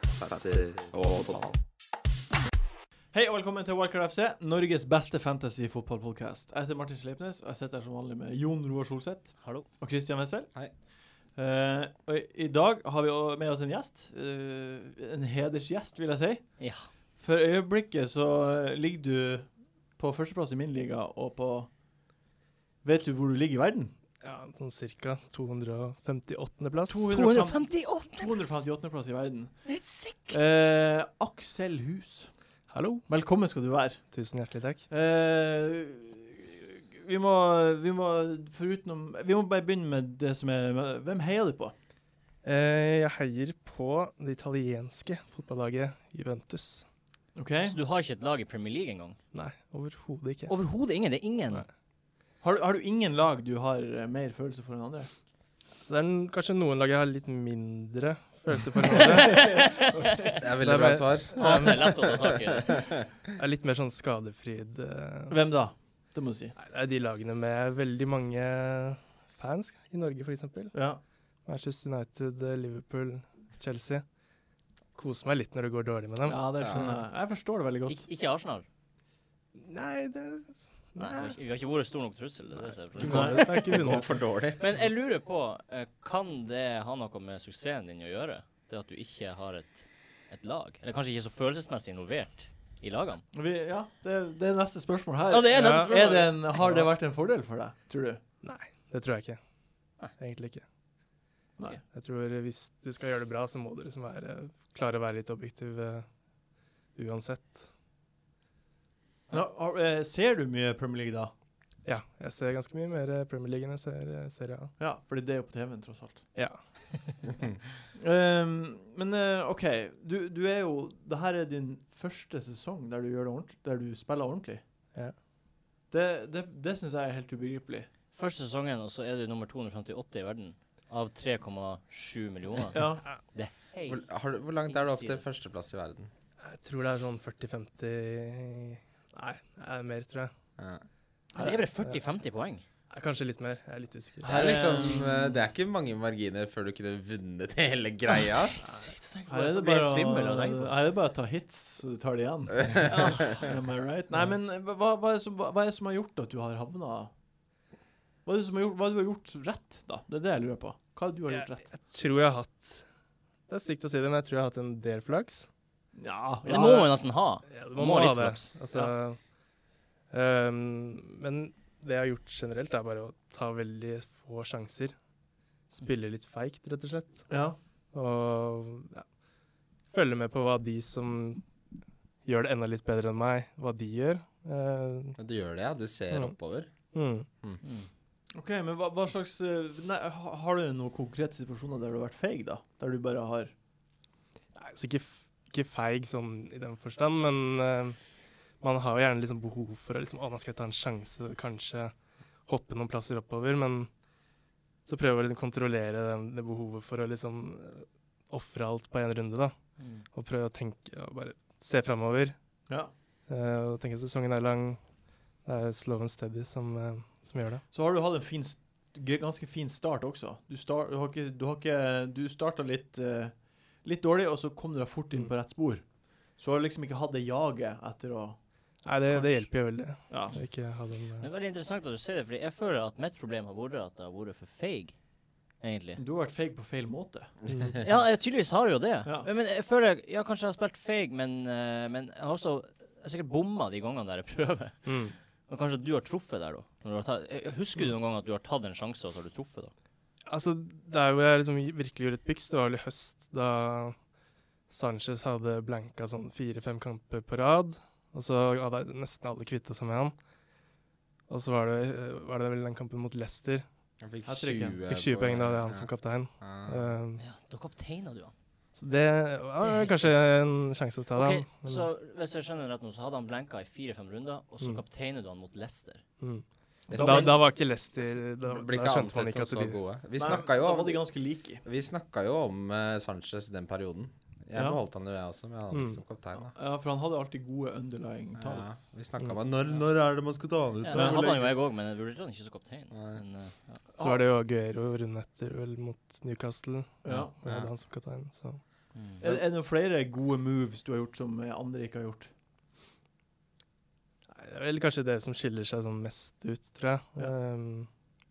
Hei og velkommen til Wildcard FC, Norges beste fantasy-fotballpodkast. Jeg heter Martin Sleipnes, og jeg sitter her som vanlig med Jon Roar Solseth Hallo. og Christian Wessel. Hei. Eh, og i- I dag har vi også med oss en gjest. eh, en hedersgjest, vil jeg si. Ja. For øyeblikket så eh, ligger du på førsteplass i min liga, og på Vet du hvor du ligger i verden? Ja, sånn cirka 258. plass. 258. plass i verden. Helt sick. Eh, Aksel Hus, Hallo. velkommen skal du være. Tusen hjertelig takk. Eh, vi må, vi må forutenom Vi må bare begynne med det som er Hvem heier du på? Eh, jeg heier på det italienske fotballaget Juventus. OK? Så du har ikke et lag i Premier League engang? Nei, overhodet ikke. Overhodet ingen. Det er ingen. Nei. Har, du- har du ingen lag du har eh, mer følelse for enn andre? Så det er n- kanskje noen lag jeg har litt mindre følelse for enn andre. Det er veldig bra svar. Ja, det er lett å ta tak i det. Jeg er litt mer sånn skadefryd. eh. Hvem da? Det må du si. Nei, det er de lagene med veldig mange fans i Norge, f.eks. Ja. Manchester United, eh, Liverpool, Chelsea. Koser meg litt når det går dårlig med dem. ja, det skjønner jeg. Jeg forstår det veldig Ik godt. ikke Arsenal. Nei, det Nei, vi har ikke- vi har ikke vært stor nok trussel. Det er det som er problemet. Nei. Det er ikke Det går vunnet. for dårlig. Men jeg lurer på, eh, kan det ha noe med suksessen din å gjøre? Det at du ikke har et, et lag? Eller kanskje ikke så følelsesmessig involvert i lagene? Vi, ja, det, det er neste spørsmål her. Ja, det er neste Ja. spørsmål. Er det en, har det vært en fordel for deg, tror du? Nei, det tror jeg ikke. Egentlig ikke. Nei. Jeg tror eh, hvis du skal gjøre det bra, så må du liksom være, klare å være litt objektiv eh, uansett. Nå, har, eh, ser du mye Premier League da? Ja, jeg ser ganske mye mer eh, Premier League enn jeg ser eh, Serie A. Ja, fordi det er jo på TV-en, tross alt. Ja. Ehm, men eh, OK, du, du er jo Det her er din første sesong der du gjør det ordentlig, der du spiller ordentlig. Ja. Det, det, det syns jeg er helt ubegripelig. Første sesongen, og så er du nummer 258 i verden. Av 3,7 millioner. Hei. Hvor, har, du- hvor langt er du opp til førsteplass i verden? Jeg tror det er sånn 40-50 Nei, det er mer, tror jeg. Ja. Men Det er bare 40-50 poeng. Nei, Kanskje litt mer. Jeg er litt usikker. Det er, liksom, eh, det er ikke mange marginer før du kunne vunnet hele greia. ass. Sykt å tenke Her er det bare å, her er det bare å ta hits, så du tar det igjen. Am I right? Nei, men eh, hva, hva, er det som, hva, hva er det som har gjort at du har havna Hva er det som har gjort, hva du har gjort rett, da? Det er det jeg lurer på. Hva du har gjort rett? Jeg tror jeg har hatt Det er stygt å si det, men jeg tror jeg har hatt en del flaks. Ja, Det må man nesten ha. Ja, du Man må ha litt flaks. Altså, ehm, men det jeg har gjort generelt, er bare å ta veldig få sjanser. Spille litt feigt, rett og slett. ja. Og ja, følge med på hva de som gjør det enda litt bedre enn meg, hva de gjør. Eh, Men Du gjør det, ja. Du ser Mm. oppover. mm. Mm. OK, men hva, hva slags eh, nei, ha- Har du noen konkrete situasjoner der du har vært feig, da? Der du bare har Nei, så ikke, f- ikke feig sånn i den forstand, men eh, man har jo gjerne liksom behov for å liksom, å, man skal ta en sjanse, kanskje hoppe noen plasser oppover, men så prøve å liksom kontrollere den, det behovet for å liksom eh, ofre alt på én runde, da. Mm. Og prøve å tenke og bare se framover. Eh, Ja. og tenke at sesongen er lang. Det er slow and steady som, eh, som gjør det. Så har du hatt en fin, st- g- ganske fin start også. Du, star, du, har, ikke, du, har, ikke, du starta litt, eh, litt dårlig, og så kom du deg fort inn Mm. på rett spor. Så har du liksom ikke hatt det jaget etter å Nei, det, det hjelper jo veldig. Ja. å Ikke ha den, Det eh, er veldig interessant at du sier det, fordi jeg føler at mitt problem har vært at jeg har vært for feig, egentlig. Du har vært feig på feil måte. mm. Ja, jeg tydeligvis har jeg jo det. Ja. Men jeg føler Ja, kanskje jeg har spilt feig, men, eh, men jeg har også jeg har sikkert bomma de gangene der jeg prøver. mm. Men kanskje du har truffet der, da. Når du har tatt, eh, husker du noen gang at du har tatt en sjanse, og så har du truffet, da? Altså, der hvor jeg liksom virkelig gjorde et byks, det var vel i høst, da Sanchez hadde blanka sånn fire-fem kamper på rad. Og så hadde jeg nesten alle kvitta seg med han. Og så var det, eh, var det vel den kampen mot Leicester. Jeg fikk Hat trick, ja. 20, Fikk 20 poeng da, det er han Ja. som kaptein. Ja. Um, Ja, da kapteina du han. så det var helt kanskje en sjanse å ta Ok, det. han. så hvis jeg skjønner rett nå, så hadde han blenka i fire-fem runder, og så Mm. kapteiner du han mot Leicester. Men, mm. Det da, da var ikke Leicester Da, blir da ikke skjønte man ansett ikke som at så de gode. Vi Nei, snakka jo Da om, var de ganske like. vi snakket jo om eh, Sanchez den perioden Jeg Ja. beholdt han jo, jeg også, men jeg hadde Mm. ikke som kaptein. da. Ja, for han hadde alltid gode underlying tall. Ja, vi snakka Mm. om når, når er det man skal ta han ut? Ja, det da? Hvor hadde han lenge- jo jeg òg, men jeg vurderte han ikke som kaptein. Nei. Men, eh, ja. Så var det jo Aguero runden etter, vel, mot Newcastle. Ja. Da Ja. hadde han som kaptein, så Mm. Er, er det noen flere gode moves du har gjort som eh, andre ikke har gjort? Nei, det er vel kanskje det som skiller seg sånn mest ut, tror jeg. Ja. Ehm,